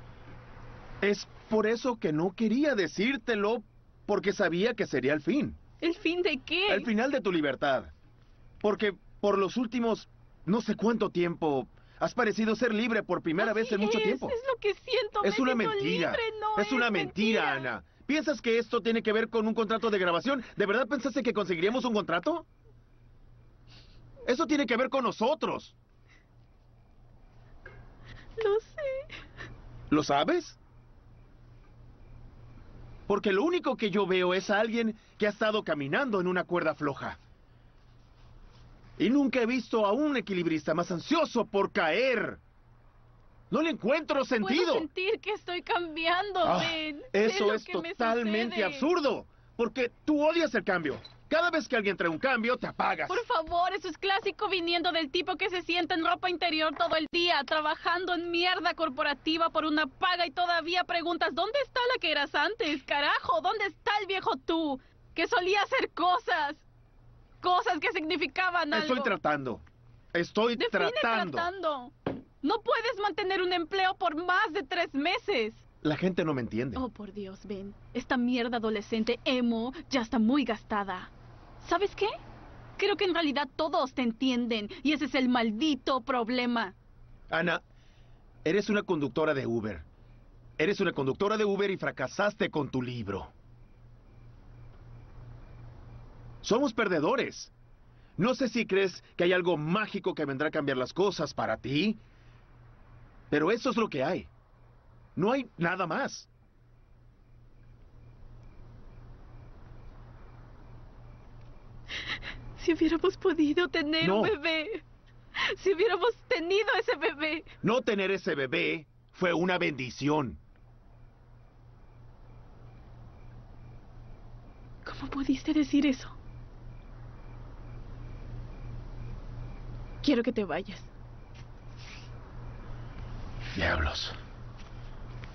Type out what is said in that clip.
Es por eso que no quería decírtelo, porque sabía que sería el fin. ¿El fin de qué? El final de tu libertad. Porque por los últimos no sé cuánto tiempo has parecido ser libre por primera vez en mucho es, tiempo. Es lo que siento. Es me una siento mentira. libre, no es una mentira, Ana. ¿Piensas que esto tiene que ver con un contrato de grabación? ¿De verdad pensaste que conseguiríamos un contrato? Eso tiene que ver con nosotros. Lo sé. ¿Lo sabes? Porque lo único que yo veo es a alguien que ha estado caminando en una cuerda floja. Y nunca he visto a un equilibrista más ansioso por caer. No le encuentro sentido. Puedo sentir que estoy cambiando, Ah, Ben. Sé eso es totalmente absurdo. Porque tú odias el cambio. Cada vez que alguien trae un cambio, te apagas. Por favor, eso es clásico viniendo del tipo que se sienta en ropa interior todo el día, trabajando en mierda corporativa por una paga y todavía preguntas, ¿dónde está la que eras antes? Carajo, ¿dónde está el viejo tú? Que solía hacer cosas. Cosas que significaban algo. Estoy tratando. Estoy Define tratando. tratando. No puedes mantener un empleo por más de tres meses. La gente no me entiende. Oh, por Dios, Ben. Esta mierda adolescente emo ya está muy gastada. ¿Sabes qué? Creo que en realidad todos te entienden y ese es el maldito problema. Ana, eres una conductora de Uber. Eres una conductora de Uber y fracasaste con tu libro. Somos perdedores. No sé si crees que hay algo mágico que vendrá a cambiar las cosas para ti, pero eso es lo que hay. No hay nada más. Si hubiéramos podido tener No. un bebé. Si hubiéramos tenido ese bebé. No tener ese bebé fue una bendición. ¿Cómo pudiste decir eso? Quiero que te vayas. Diablos.